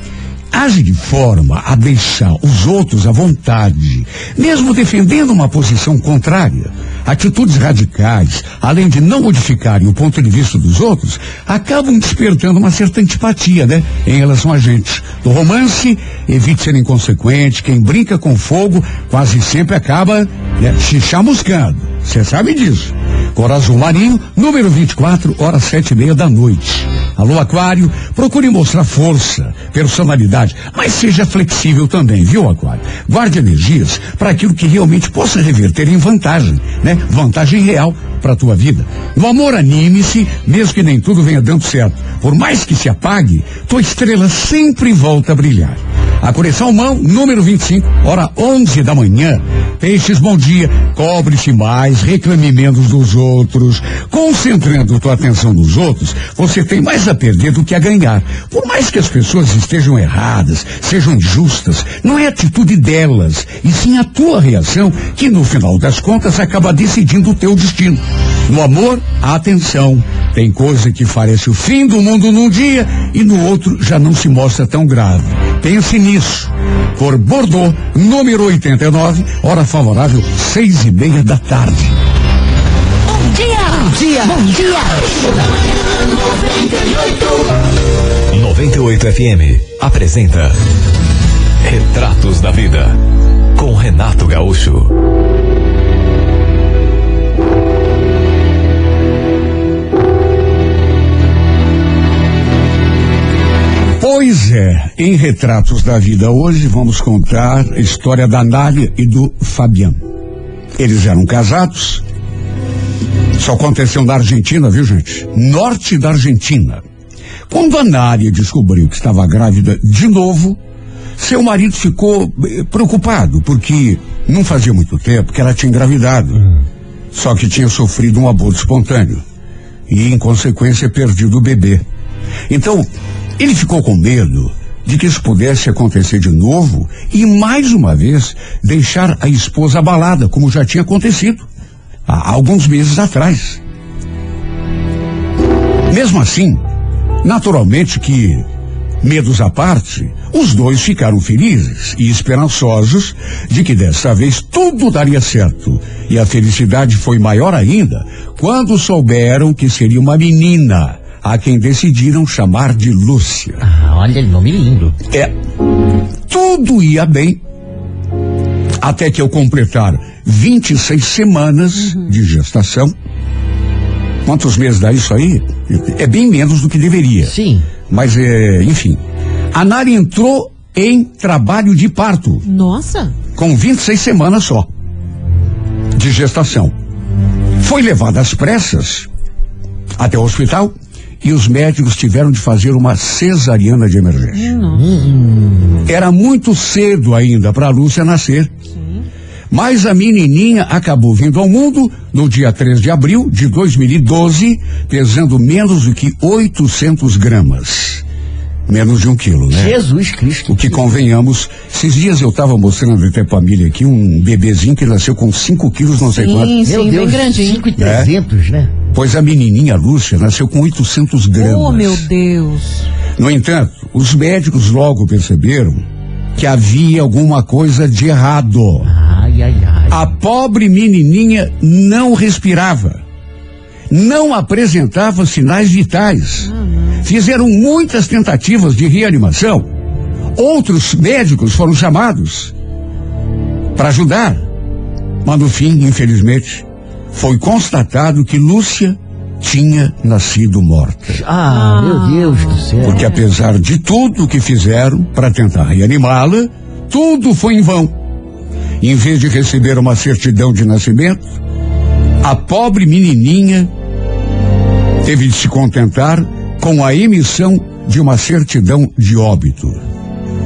Age de forma a deixar os outros à vontade, mesmo defendendo uma posição contrária. Atitudes radicais, além de não modificarem o ponto de vista dos outros, acabam despertando uma certa antipatia, né? Em relação a gente. No romance, evite ser inconsequente. Quem brinca com fogo quase sempre acaba né, se chamuscando. Você sabe disso. Cor azul marinho, número 24, hora sete e meia da noite. Alô, Aquário, procure mostrar força, personalidade, mas seja flexível também, viu, Aquário? Guarde energias para aquilo que realmente possa reverter em vantagem, né? Vantagem real para a tua vida. No amor, anime-se, mesmo que nem tudo venha dando certo. Por mais que se apague, tua estrela sempre volta a brilhar. A coleção mão número 25, hora 11 da manhã. Peixes, bom dia. Cobre-se mais, reclame menos dos outros. Concentrando tua atenção nos outros, você tem mais a perder do que a ganhar. Por mais que as pessoas estejam erradas, sejam injustas, não é a atitude delas, e sim a tua reação que, no final das contas, acaba decidindo o teu destino. No amor, atenção. Tem coisa que parece o fim do mundo num dia e no outro já não se mostra tão grave. Pense nisso. Por Bordeaux, número 89, hora favorável, seis e meia da tarde. Bom dia! Bom dia! Bom dia! 98 FM apresenta Retratos da Vida com Renato Gaúcho. Pois é, em Retratos da Vida hoje vamos contar a história da Nália e do Fabiano. Eles eram casados. Isso aconteceu na Argentina, viu gente? Norte da Argentina. Quando a Nália descobriu que estava grávida de novo, seu marido ficou eh, preocupado, porque não fazia muito tempo que ela tinha engravidado. Só que tinha sofrido um aborto espontâneo. E, em consequência, perdido o bebê. Então, ele ficou com medo de que isso pudesse acontecer de novo e, mais uma vez, deixar a esposa abalada, como já tinha acontecido há alguns meses atrás. Mesmo assim, naturalmente que, medos à parte, os dois ficaram felizes e esperançosos de que dessa vez tudo daria certo. E a felicidade foi maior ainda quando souberam que seria uma menina, a quem decidiram chamar de Lúcia. Ah, olha, nome lindo. É. Tudo ia bem. Até que eu completar 26 semanas de gestação. Quantos meses dá isso aí? É bem menos do que deveria. Sim. Mas, é, enfim. A Nari entrou em trabalho de parto, Nossa! com 26 semanas só de gestação. Foi levada às pressas até o hospital e os médicos tiveram de fazer uma cesariana de emergência. Era muito cedo ainda para a Lúcia nascer. Mas a menininha acabou vindo ao mundo no dia 3 de abril de 2012, pesando menos do que 800 gramas. Menos de um quilo, né? Jesus Cristo. O que convenhamos, esses dias eu estava mostrando até pra família aqui um bebezinho que nasceu com 5 quilos, não sei quanto. Sim, Meu sim, Deus, bem grandinho. 5,300, né? Pois a menininha Lúcia nasceu com 800 gramas. Oh, meu Deus. No entanto, os médicos logo perceberam que havia alguma coisa de errado. Ai, ai, ai. A pobre menininha não respirava. Não apresentava sinais vitais. Fizeram muitas tentativas de reanimação. Outros médicos foram chamados para ajudar. Mas no fim, infelizmente, foi constatado que Lúcia tinha nascido morta. Ah, meu Deus do céu. Porque apesar de tudo que fizeram para tentar reanimá-la, tudo foi em vão. Em vez de receber uma certidão de nascimento, a pobre menininha teve de se contentar com a emissão de uma certidão de óbito.